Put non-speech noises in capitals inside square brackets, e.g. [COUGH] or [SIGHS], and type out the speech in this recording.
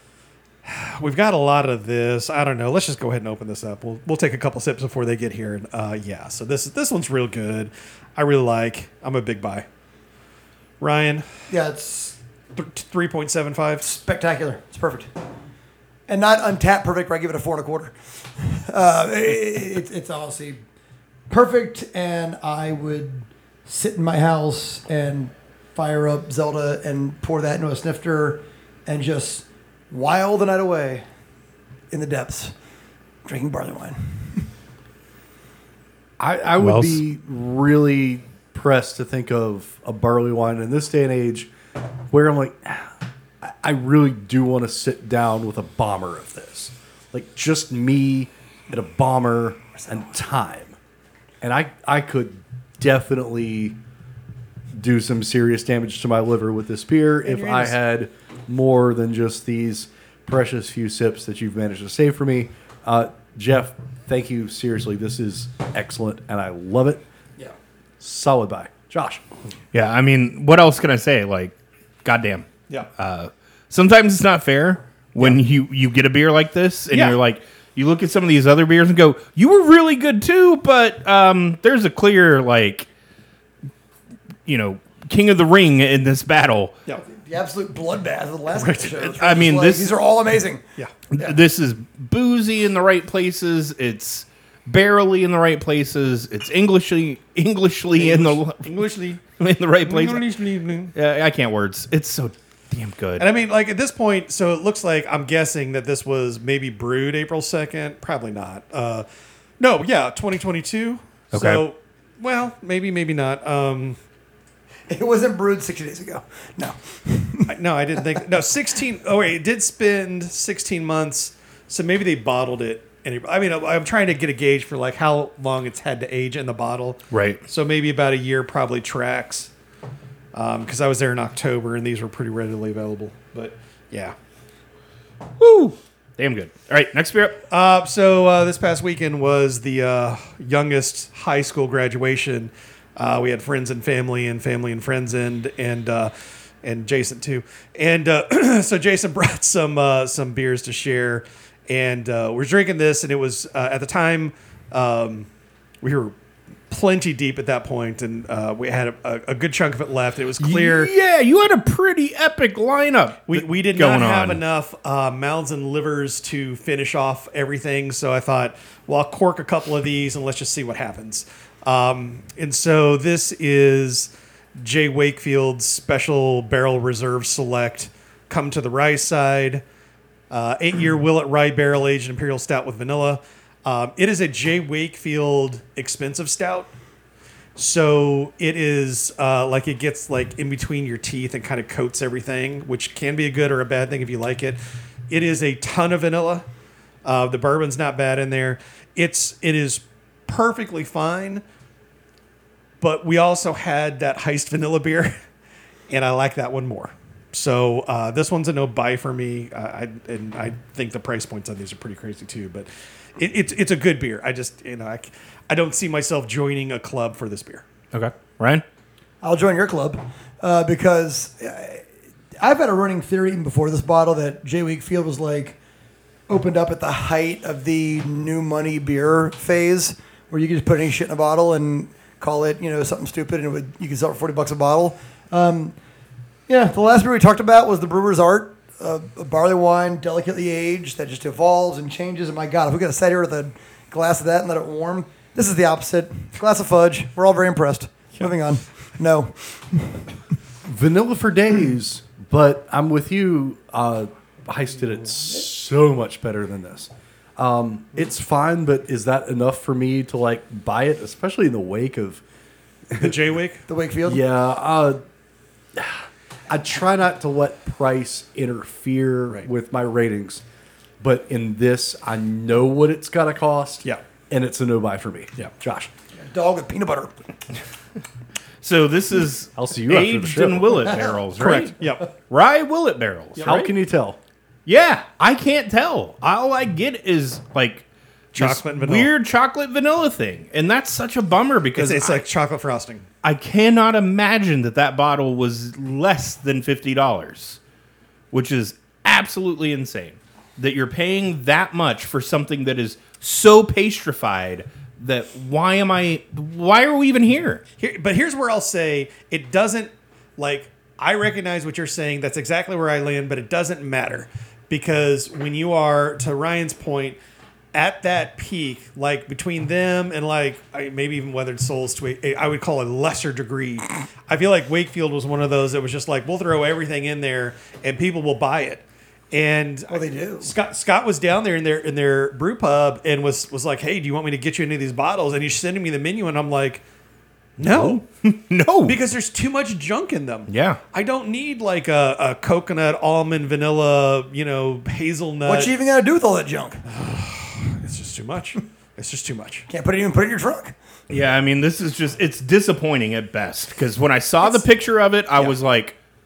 [SIGHS] we've got a lot of this. I don't know. Let's just go ahead and open this up. We'll we'll take a couple sips before they get here, and uh, yeah. So this this one's real good. I really like. I'm a big buy. Ryan, Yeah, it's three point seven five. spectacular. It's perfect. and not untapped perfect. Where I give it a four and a quarter. [LAUGHS] Uh, it, it, it's honestly perfect, and I would sit in my house and fire up Zelda and pour that into a snifter and just while the night away in the depths drinking barley wine. I, I would Wells? be really pressed to think of a barley wine in this day and age where I'm like, I- I really do want to sit down with a bomber of this. Like, just me and a bomber and time. And I, I could definitely do some serious damage to my liver with this beer if you're I innocent. had more than just these precious few sips that you've managed to save for me. Uh, Jeff, thank you. Seriously, this is excellent and I love it. Yeah. Solid buy. Josh. Yeah, I mean, what else can I say? Like, goddamn. Yeah. Uh, sometimes it's not fair when you you get a beer like this and Yeah. you're like, you look at some of these other beers and go, you were really good too, but um, there's a clear like, you know, King of the Ring in this battle. yeah. The absolute bloodbath of the last right. show. I mean, this- these are all amazing. Yeah. This is boozy in the right places. It's barely in the right places. It's Englishly, Englishly in the Englishly. [LAUGHS] in the right places. Englishly. Yeah, I can't words. It's so damn good. And I mean, like at this point, so it looks like I'm guessing that this was maybe brewed April 2nd. Probably not. Uh, no, yeah, 2022. So, Okay. well, maybe, maybe not. Um, It wasn't brewed 60 days ago. No. I- no, I didn't think. No, 16. Oh, wait, it did spend 16 months. So maybe they bottled it. in April. I mean, I'm- I'm trying to get a gauge for like how long it's had to age in the bottle. Right. So maybe about a year probably tracks. Because I was there in October and these were pretty readily available. But yeah. Woo! Damn good. All right, next beer. up. Uh, so uh, this past weekend was the uh, youngest high school graduation. Uh, we had friends and family, and family and friends, and and uh, and Jason too. And uh, [CLEARS THROAT] so Jason [LAUGHS] brought some uh, some beers to share, and uh, we're drinking this, and it was uh, at the time um, we were plenty deep at that point, and uh, we had a, a, a good chunk of it left. It was clear. Yeah, you had a pretty epic lineup. We, th- we did going not have on. enough uh, mouths and livers to finish off everything, so I thought, well, I'll cork a couple of these and let's just see what happens. Um, and so this is Jay Wakefield's special barrel reserve select. Come to the rye side, uh, eight year Willet rye barrel aged imperial stout with vanilla. Um, it is a Jay Wakefield expensive stout. So it is uh, like it gets like in between your teeth and kind of coats everything, which can be a good or a bad thing if you like it. It is a ton of vanilla. Uh, the bourbon's not bad in there. It's it is perfectly fine. But we also had that heist vanilla beer, [LAUGHS] and I like that one more. So uh, this one's a no buy for me. Uh, I and I think the price points on these are pretty crazy too. But it, it's it's a good beer. I just you know I, c- I don't see myself joining a club for this beer. Okay, Ryan. I'll join your club uh, because uh, I've had a running theory even before this bottle that Jay Wakefield was like opened up at the height of the new money beer phase, where you could just put any shit in a bottle and call it you know something stupid, and it would you could sell it for forty bucks a bottle. Yeah, the last beer we talked about was the Brewer's Art, uh, a barley wine delicately aged that just evolves and changes. And my God, if we got to sit here with a glass of that and let it warm, this is the opposite. Glass of fudge. We're all very impressed. Moving on. No, Vanilla for days, but I'm with you. Uh, Heist did it so much better than this. Um, it's fine, but is that enough for me to like buy it, especially in the wake of The J Wake. the Wakefield. Yeah, uh, I try not to let price interfere with my ratings, but in this, I know what it's got to cost. Yeah. and it's a no buy for me. Yeah, Josh. Dog with peanut butter. Uh, So this is I'll see you after the aged show. in [LAUGHS] Willet barrels, right? Correct. Yep. Rye Willet barrels. How right? can you tell? Yeah, I can't tell. All I get is like this Chocolate and vanilla. weird chocolate vanilla thing, and that's such a bummer because It's, it's I, like chocolate frosting. I cannot imagine that that bottle was less than fifty dollars, which is absolutely insane. That you're paying that much for something that is so pastrified that why am I? Why are we even here? Here, but here's where I'll say it doesn't like I recognize what you're saying. That's exactly where I land, but it doesn't matter because when you are to Ryan's point at that peak, like between them and like I- maybe even Weathered Souls to a, I would call a lesser degree. I feel like Wakefield was one of those that was just like we'll throw everything in there and people will buy it. And Well, they do. Scott Scott was down there in their in their brew pub and was was like, "Hey, do you want me to get you any of these bottles?" And he's sending me the menu, and I'm like, "No." No, [LAUGHS] because there's too much junk in them. Yeah. I don't need like a, a coconut, almond, vanilla, you know, hazelnut. What you even got to do with all that junk? it's just too much. It's just too much. Can't put it even put it in your trunk. Yeah, I mean, this is just, it's disappointing at best. Because when I saw the picture of it, I was like,